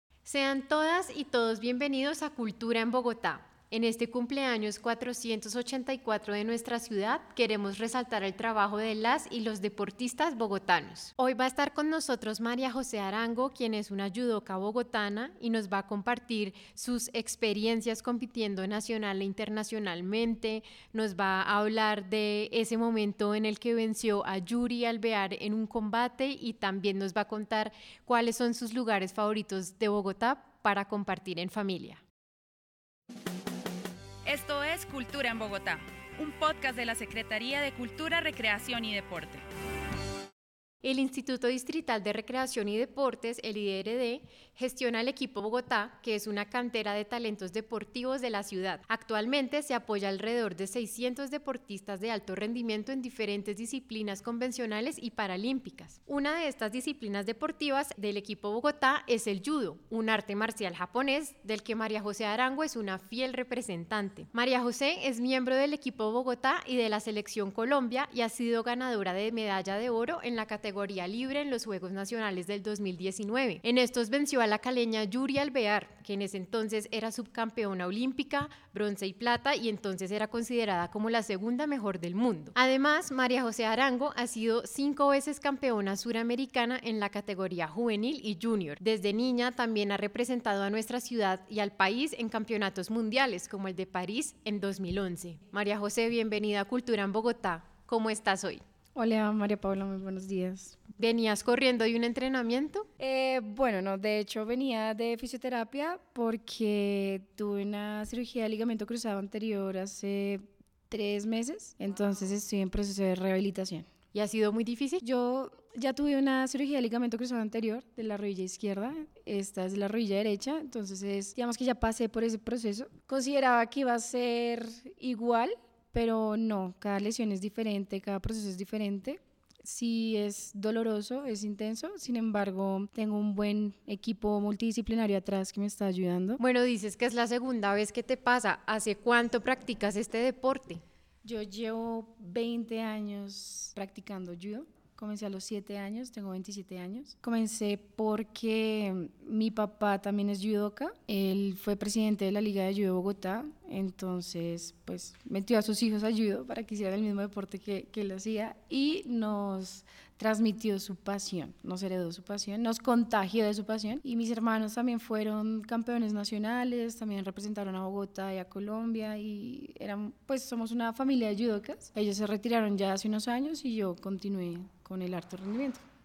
Sean todas y todos bienvenidos a Cultura en Bogotá en este cumpleaños 484 de nuestra ciudad queremos resaltar el trabajo de las y los deportistas bogotanos. Hoy va a estar con nosotros María José Arango, quien es una judoka bogotana y nos va a compartir sus experiencias compitiendo nacional e internacionalmente. Nos va a hablar de ese momento en el que venció a Yuri Alvear en un combate y también nos va a contar cuáles son sus lugares favoritos de Bogotá para compartir en familia. Esto es Cultura en Bogotá, un podcast de la Secretaría de Cultura, Recreación y Deporte. El Instituto Distrital de Recreación y Deportes, el IDRD, gestiona el equipo Bogotá, que es una cantera de talentos deportivos de la ciudad. Actualmente se apoya alrededor de 600 deportistas de alto rendimiento en diferentes disciplinas convencionales y paralímpicas. Una de estas disciplinas deportivas del equipo Bogotá es el judo, un arte marcial japonés del que María José Arango es una fiel representante. María José es miembro del equipo Bogotá y de la selección Colombia y ha sido ganadora de medalla de oro en la categoría categoría libre en los Juegos Nacionales del 2019. En estos venció a la caleña Yuri Alvear, que en ese entonces era subcampeona olímpica, bronce y plata y entonces era considerada como la segunda mejor del mundo. Además, María José Arango ha sido cinco veces campeona suramericana en la categoría juvenil y junior. Desde niña también ha representado a nuestra ciudad y al país en campeonatos mundiales como el de París en 2011. María José, bienvenida a Cultura en Bogotá. ¿Cómo estás hoy? Hola María Paula, muy buenos días. ¿Venías corriendo de un entrenamiento? Eh, bueno, no, de hecho venía de fisioterapia porque tuve una cirugía de ligamento cruzado anterior hace tres meses, entonces estoy en proceso de rehabilitación. ¿Y ha sido muy difícil? Yo ya tuve una cirugía de ligamento cruzado anterior de la rodilla izquierda, esta es la rodilla derecha, entonces es, digamos que ya pasé por ese proceso. Consideraba que iba a ser igual pero no, cada lesión es diferente, cada proceso es diferente. Sí es doloroso, es intenso, sin embargo tengo un buen equipo multidisciplinario atrás que me está ayudando. Bueno, dices que es la segunda vez que te pasa. ¿Hace cuánto practicas este deporte? Yo llevo 20 años practicando judo. Comencé a los 7 años, tengo 27 años. Comencé porque mi papá también es judoka. Él fue presidente de la Liga de Judo Bogotá. Entonces, pues metió a sus hijos a judo para que hicieran el mismo deporte que, que él hacía y nos transmitió su pasión, nos heredó su pasión, nos contagió de su pasión. Y mis hermanos también fueron campeones nacionales, también representaron a Bogotá y a Colombia y eran, pues somos una familia de judocas. Ellos se retiraron ya hace unos años y yo continué con el alto rendimiento.